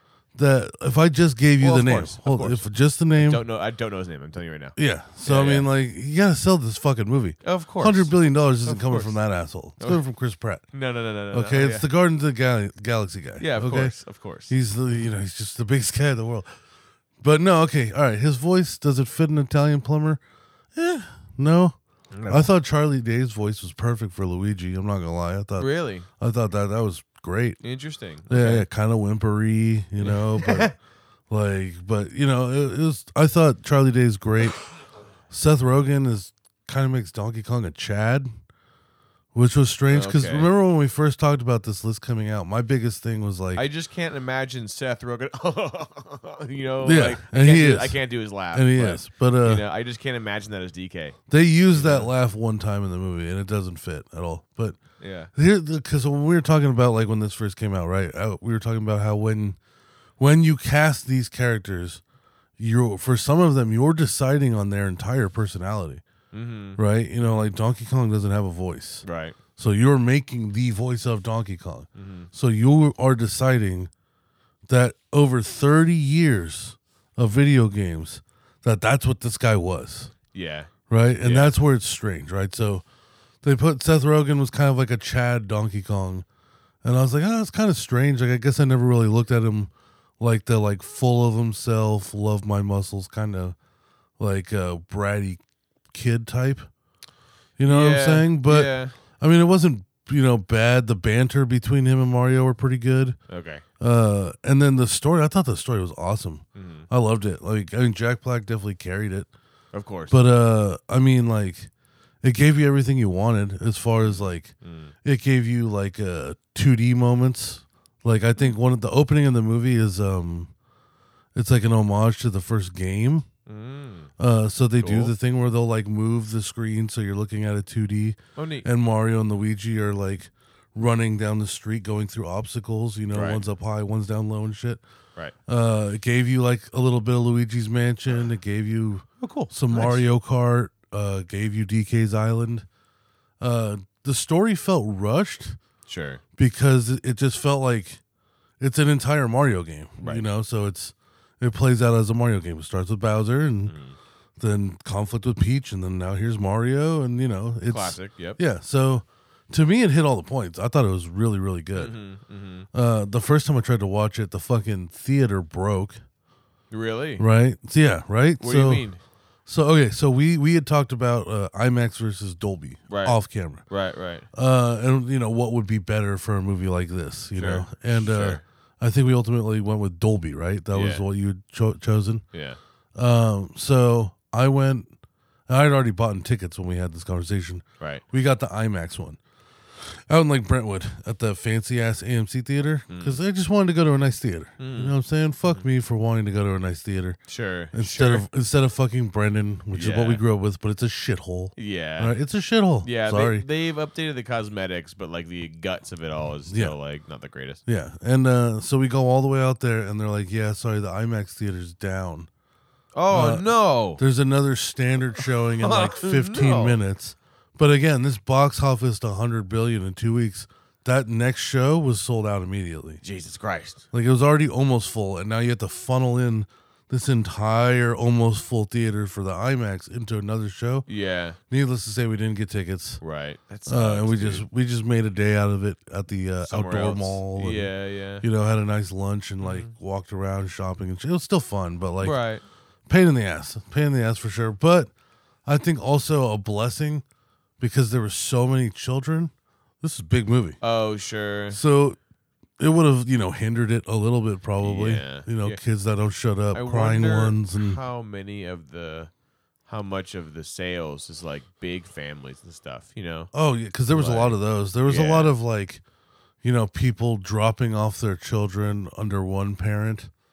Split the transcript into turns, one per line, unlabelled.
that, if I just gave you
Well,
the
of
name,
course, of
hold
course.
if just the name,
don't know, I don't know his name. I'm telling you right now.
yeah. So
Yeah,
I mean, like, you gotta sell this fucking movie.
Of course,
Hundred billion dollars isn't
Of
coming
course.
from that asshole. It's
Okay.
coming from Chris Pratt.
No, no, no, no, no. no,
Okay, it's
yeah.
the Guardians of the Gal- Galaxy guy.
yeah, of
okay?
course, of course.
He's the you know he's just the biggest guy in the world. But no, okay, all right. His voice does it fit an Italian plumber? Eh, no. I thought Charlie Day's voice was perfect for Luigi. I'm not gonna lie. I thought
really
I thought that that was great.
interesting.
Yeah, yeah kind of whimpery, you know, but like, but you know, it, it was. I thought Charlie Day's great. Seth Rogen is kind of makes Donkey Kong a Chad, which was strange because
Okay.
remember when we first talked about this list coming out, my biggest thing was like,
I just can't imagine Seth Rogen. you know,
Yeah,
like, I
and
can't
he
do-
is.
I can't do his laugh.
and he
but,
is, but uh,
You know, I just can't imagine that as DK.
they use that laugh one time in the movie, and it doesn't fit at all. But
Yeah.
here, because when we were talking about like when this first came out, right? uh, We were talking about how when when you cast these characters, you're for some of them you're deciding on their entire personality,
Mm-hmm.
right? You know, like Donkey Kong doesn't have a voice.
Right.
So you're making the voice of Donkey Kong. So you are deciding that over 30 years of video games, that that's what this guy was,
Yeah.
right? And
Yeah.
that's where it's strange, right? So they put Seth Rogen was kind of like a Chad Donkey Kong, and I was like, oh, that's kind of strange. Like I guess I never really looked at him like the like full of himself, love my muscles, kind of like a bratty kid type. You know what I'm
Yeah,
saying? But
yeah.
I mean, it wasn't you know bad. The banter between him and Mario were pretty good.
Okay.
Uh, and then the story, I thought the story was awesome.
Mhm.
I loved it. Like, I mean, Jack Black definitely carried it.
Of course.
But uh, I mean, like, it gave you everything you wanted as far as like
Mm.
it gave you like uh 2D moments. Like, I think one of the opening of the movie is um, it's like an homage to the first game.
Mm.
Uh, so they do
Cool.
the thing where they'll like move the screen so you're looking at a 2D
Oh, neat.
and Mario and Luigi are like running down the street, going through obstacles. You know,
Right.
one's up high, one's down low, and shit.
Right.
Uh, it gave you like a little bit of Luigi's Mansion. It gave you
Oh, cool.
some
Nice.
Mario Kart. Uh, gave you DK's Island. Uh, the story felt rushed
Sure.
because it- it just felt like it's an entire Mario game. You
Right.
know, so it's it plays out as a Mario game. It starts with Bowser and.
Hmm.
Then conflict with Peach, and then now here's Mario, and you know it's
Classic. Yep.
yeah. So to me, it hit all the points. I thought it was really, really good.
Mm-hmm.
Uh, the first time I tried to watch it, the fucking theater broke.
Really?
Right? So, yeah. Right. so,
What do you mean?
So okay. So we we had talked about uh, IMAX versus Dolby
Right.
off camera,
Right. Right.
uh, and you know what would be better for a movie like this, you
Sure.
know. And uh,
Sure.
I think we ultimately went with Dolby, right? That was
Yeah.
what you had cho- chosen.
Yeah.
Um, so I went. I had already bought tickets when we had this conversation.
Right.
We got the IMAX one out in like Brentwood at the fancy ass AMC theater
Hmm.
because I just wanted to go to a nice theater. You know what I'm saying? Fuck me for wanting to go to a nice theater
Sure.
instead
Hmm. sure.
of instead of fucking Brendan, which is what we
Yeah.
grew up with, but it's a shithole.
Yeah.
All right, it's a shithole.
Yeah,
sorry.
They, they've updated the cosmetics, but like the guts of it all is
Yeah.
still like not the greatest.
yeah, and uh, so we go all the way out there, and they're like, "Yeah, sorry, the IMAX theater's down.
Oh
Uh,
no!
There's another standard showing in like
Oh,
15
no.
minutes." But again, this box office to 100 billion in two weeks. That next show was sold out immediately.
Jesus Christ!
Like it was already almost full, and now you have to funnel in this entire almost full theater for the IMAX into another show.
Yeah,
Needless to say, we didn't get tickets,
right. That's
uh, and we just we just made a day out of it at the uh, outdoor mall. and,
yeah, yeah.
you know, had a nice lunch and like walked around shopping and shit. It was still fun, but like
Mm-hmm. right.
pain in the ass, pain in the ass for sure. But I think also a blessing because there were so many children. This is a big movie.
Oh sure.
So it would have, you know, hindered it a little bit probably.
Yeah.
You know,
Yeah.
kids that don't shut up,
I
crying
wonder
ones and
how many of the, how much of the sales is like big families and stuff. You know.
Oh, yeah, cuz there was a lot of those. There was a
Yeah.
lot of like you know, people dropping off their children under one parent